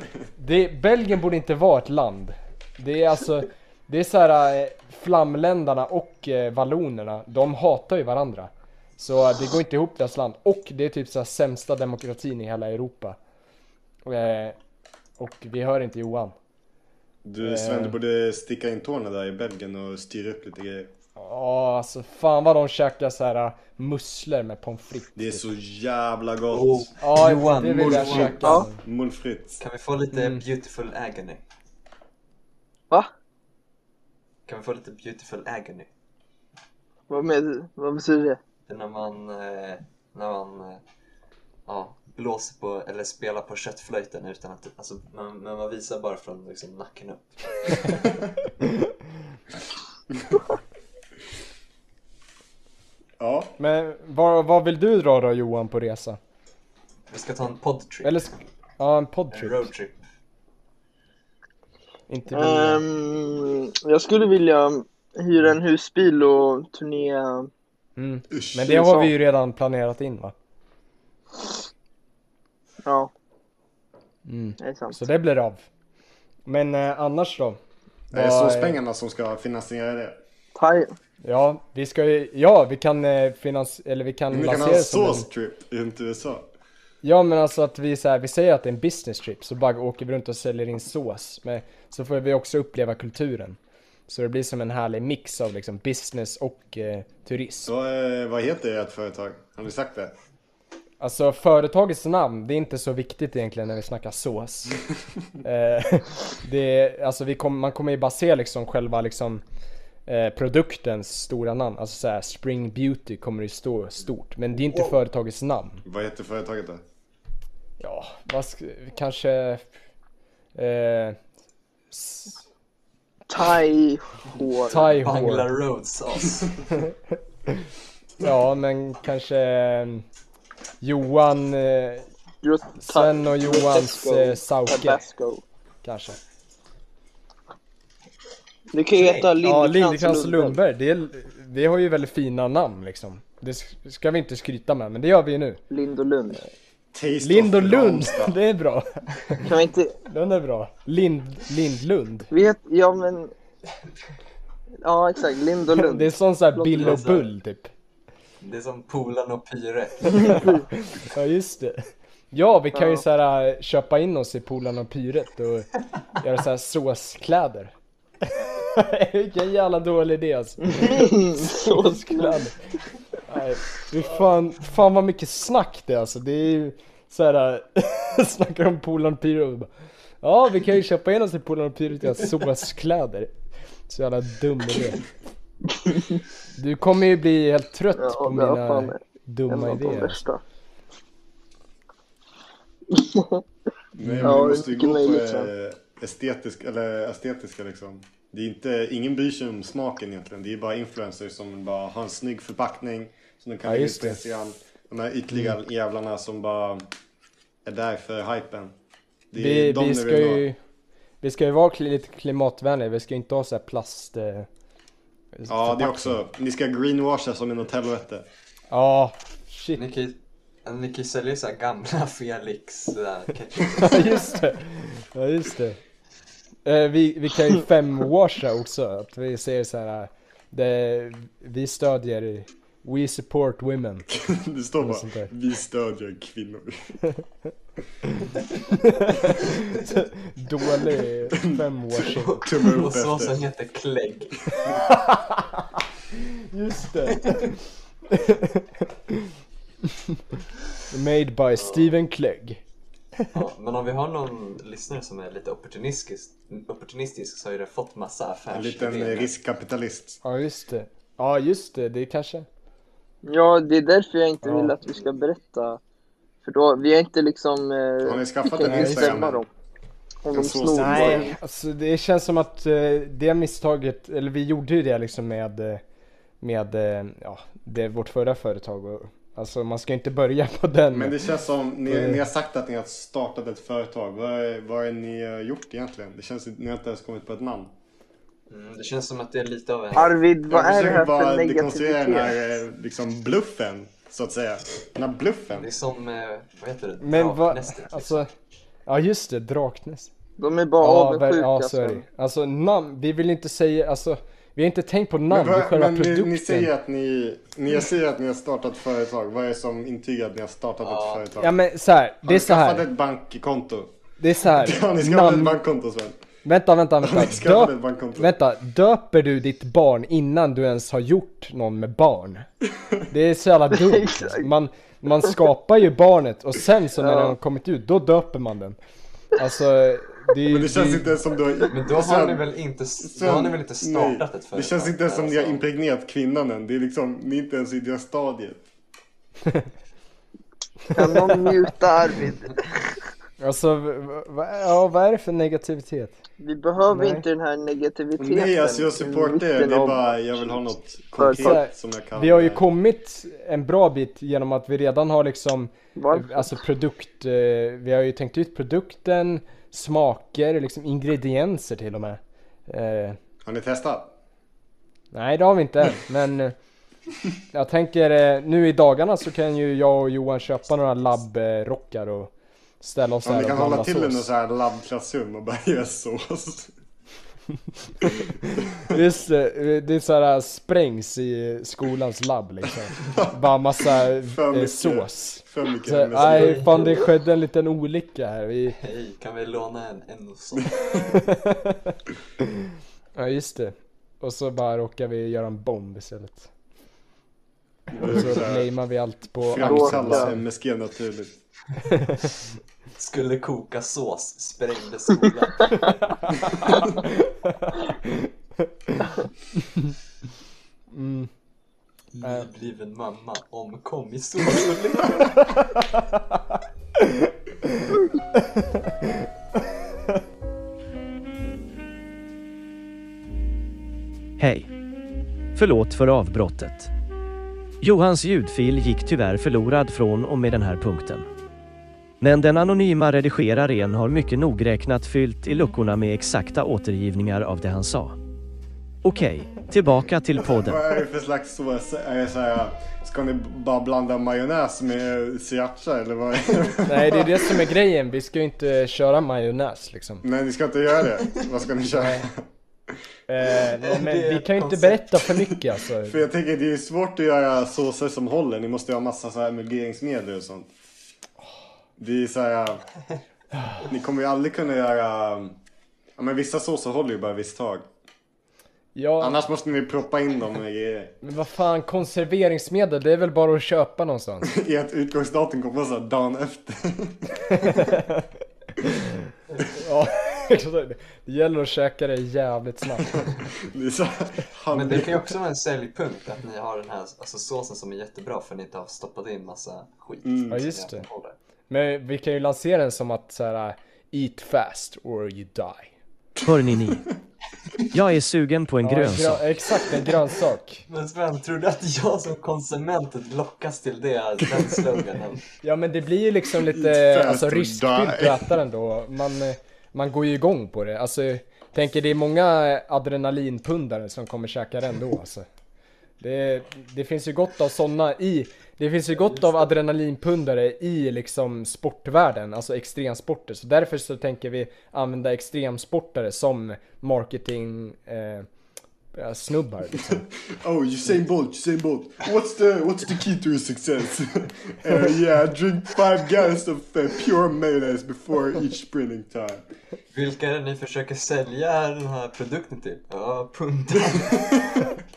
det, är- Belgien borde inte vara ett land. Det är alltså, det är så här eh, flamländarna och eh, vallonerna, de hatar ju varandra. Så eh, det går inte ihop deras land. Och det är typ så här sämsta demokratin i hela Europa. Eh, och vi hör inte Johan. Du Sven, du borde sticka in tårna där i Belgien och styra upp lite grejer. Ja, alltså fan vad de käkar så här eh, musslor med pommes frites. Det är så jävla gott! Oh, Ja, Johan, det vill jag Mm. Johan. käka. Ja. Moules frites. Kan vi få lite beautiful agony? Va? Kan vi få lite beautiful agony? Vad menar du? Vad betyder det? Det är när man, eh, när man eh, ja, blåser på eller spelar på köttflöjten utan att, alltså, man, men man visar bara från liksom, nacken upp. Ja, Men vad, vad vill du dra då Johan på resa? Vi ska ta en podtrip, Eller sk- ja, en en podtrip. roadtrip. Inte vi. Ehm, jag skulle vilja hyra en husbil och turnera. Mm. usch. Men det har vi ju redan planerat in va? Ja, Mm. det är sant. Så det blir av. Men eh, annars då? Det är Vad- SOS-pengarna som ska finansiera det. Thai. Ja, vi ska ju, ja vi kan eh, finans, eller vi kan Ni kan Mm. lansera ha en det som en, sås-trip runt USA. Ja men alltså att vi så här, vi säger att det är en business trip så bara åker vi runt och säljer in sås. Men så får vi också uppleva kulturen. Så det blir som en härlig mix av liksom business och eh, turism. Så, eh, vad heter ert företag? Har ni sagt det? Alltså företagets namn, det är inte så viktigt egentligen när vi snackar sås. eh, det är, alltså vi kom, man kommer ju bara se liksom själva liksom eh, produktens stora namn. Alltså såhär Spring Beauty kommer det stå stort. Men det är inte företagets namn. Vad heter företaget då? Ja, vad sk- kanske... Eh, s- Thai hår. Thai Bangla hår. road sauce. Ja men kanske... eh, Johan... Eh, Grot- Sven och Grotesco. Johans eh, Sauke Tabasco. kanske. Det kan ju heta Ja, Liljekrans Liljekrans och och Lundberg. Lundberg, det, är, det har ju väldigt fina namn liksom. Det sk- ska vi inte skryta med, men det gör vi ju nu. Lind och Lund. Taste Lind och of Lund, Ramstad. det är bra. Kan vi inte... Den är bra. Lind, Lindlund. Vi heter... Ja, men... Ja, exakt. Lind och Lund. Det är sån sån här Låter Bill och som- Bull typ. Det är som Polan och Pyre. Ja just det. Ja, vi kan ju Ja. så här äh, köpa in oss i Polan och Pyret och göra så här såskläder. Vilken jävla dålig idé alltså. Såskläder. Nej, fy fan, fan vad mycket snack det är alltså. Det är ju så här äh, snackar om Polan och Pyret och bara, ja vi kan ju köpa in oss i Polan och Pyret och göra såskläder. Så jävla dum idé. Du kommer ju bli helt trött Ja, på det var mina fan en dumma av de idéer. alltså. värsta. Nej, men Ja, vi måste ju mycket gå på möjligt, eh, estetisk, eller estetiska liksom. Det är inte, ingen bryr sig om smaken egentligen. Det är bara influencers som bara har en snygg förpackning som de kan Ja, lägga just ut på det. Mm. Instagram. De här ytliga jävlarna som bara är där för hypen. Det är Vi, de vi, ni ska vill nå. ju, vi ska ju vara kli- lite klimatvänliga, vi ska ju inte ha så här plast... Eh, Ja, det förpackning. är också. Ni ska greenwasha som en hotellvette. Ja, shit. Ni kan ju- ni kan ju sälja så här gamla Felix eh, ketchup. Ja, just det. Ja, just det. Eh, vi, vi kan ju femwasha också, att vi säger så här. eh, Det, vi stödjer, we support women. Det står Något sånt bara där. vi stödjer kvinnor. Dålig femårsing. Tummar upp Och såsen efter. heter klägg. Just det. Made by Steven Clegg. Ja, men om vi har någon lyssnare som är lite opportunistisk, opportunistisk så har ju det fått massa En affärsidéer. liten eh, riskkapitalist. Ja just det. Ja just det, det kanske. Ja, det är därför jag inte Ja. vill att vi ska berätta. För då, vi är inte liksom... Eh, Har ni skaffat vi en kan inte Instagram? stämma dem. Om de Jag såg snor så- vår- Nej. Alltså det känns som att eh, det misstaget, eller vi gjorde ju det liksom med, eh, med eh, ja, det, vårt förra företag. Och, alltså man ska inte börja på den. Men det känns som ni, Eh. ni har sagt att ni har startat ett företag. Vad är- vad har ni eh, gjort egentligen? Det känns ni har inte ens kommit på ett namn. Mm, det känns som att det är lite av en... Arvid, vad Jag är det försöker här bara för dekonstruera den negativitet? här eh, liksom bluffen, så att säga. Den här Det bluffen. är som, eh, vad heter det? Men vad, Draknästet, liksom. alltså. Ja just det, Draknäs. De är bara Ja, ver- avundsjuka. ja alltså. sorry. Alltså namn, vi vill inte säga, alltså. Vi har inte tänkt på namn, Men, det är vad, själva men ni, produkten. ni säger att ni, ni säger att ni har startat företag. Vad är det som intygar att ni har startat ett företag? Ja men så här, har det är ni så skaffat här. ett bankkonto? Det är så Har ni här. skaffat ett namn... bankkonto Sven? Vänta, vänta, vänta. ni skaffat Döp- ett bankkonto? Vänta, döper du ditt barn innan du ens har gjort någon med barn? Det är så jävla dumt. Man, man skapar ju barnet och sen så när den har kommit ut, då döper man den. Alltså, det är Men det känns inte ens som du har... Men då har Sven, ni väl inte, då Sven, har ni väl inte startat nej. ett företag? Det känns inte ens som ni har Alltså, impregnerat kvinnan än. Det är liksom, ni är inte ens i det stadiet. Kan någon muta Arvid? Alltså, v- v- vad är- ja, vad är det för negativitet? Vi behöver Nej. inte den här negativiteten. Nej, alltså jag i supportar er. mitten Det är av- bara, jag vill ha något Så här, konkret som jag kan... Vi har ju eh, kommit en bra bit genom att vi redan har liksom Varför? Alltså produkt, eh, vi har ju tänkt ut produkten, smaker, liksom ingredienser till och med. Eh, Har ni testat? nej det har vi inte än, men eh, jag tänker eh, nu i dagarna så kan ju jag och Johan köpa några labbrockar och ställa oss Om där ni och kan blanda hålla till i sås. någon så här labbklassrum och bara göra sås. Just det, det är så här eh, sprängs i skolans labb liksom. Bara massa För eh, mycket. sås. För mycket Så, MSG. nej, fan det skedde en liten olycka här. Vi, Hej, kan vi låna en, en sån? ja just det. Och så bara råkar vi göra en bomb istället. Och så blamear vi allt på Framkalla Fråga. MSG naturligt. Skulle koka sås, sprängde skolan. Mm. Eh. Nybliven mamma, omkom i såsolycka. Hej. Förlåt för avbrottet. Johans ljudfil gick tyvärr förlorad från och med den här punkten. Men den anonyma redigeraren har mycket nogräknat fyllt i luckorna med exakta återgivningar av det han sa. Okej, tillbaka till podden. Vad är det för slags sås? Är det så här, ska ni bara blanda majonnäs med sriracha eller vad är det? Nej det är det som är grejen, vi ska ju inte köra majonnäs liksom. Nej, ni ska inte göra det. Vad ska ni köra? Eh, nej, men Det är vi kan ju inte koncept. berätta för mycket alltså. För jag tänker det är svårt att göra såser som håller. Ni måste ju ha massa så här emulgeringsmedel och sånt. Det är så här. Ni kommer ju aldrig kunna göra. Ja, men vissa såser håller ju bara ett visst tag. Ja, Annars måste ni proppa in dem i, men vad fan konserveringsmedel, det är väl bara att köpa någonstans? i ett utgångsdatum kommer så här dagen efter. Ja, exakt. det gäller att käka det jävligt snabbt. Det är så här, Men det kan ju också vara en säljpunkt att ni har den här alltså, såsen som är jättebra för att ni inte har stoppat in massa skit. Mm. Ja just det. Men vi kan ju lansera den som att såhär Eat fast or you die. Hör ni ni? Jag är sugen på en Ja, grönsak. grön- Exakt, en grönsak. Men Sven, tror du att jag som konsument lockas till det, den sloganen? Ja men det blir ju liksom Eat lite fast alltså, or riskfyllt die. att äta den då. Man, eh, man går ju igång på det. Alltså, jag tänker det är många adrenalinpundare som kommer käka den då alltså. Det, det finns ju gott av sådana i, det finns ju gott av adrenalinpundare i liksom sportvärlden, alltså extremsporter. Så därför så tänker vi använda extremsportare som marketing eh, Ja, snubbar liksom. Oh, Usain Bolt, Usain Bolt. What's the what's the key to your success? uh, yeah, drink five gallons of uh, pure mayonnaise before each sprinting time. Vilka är det ni försöker sälja den här produkten till? Ja, punta.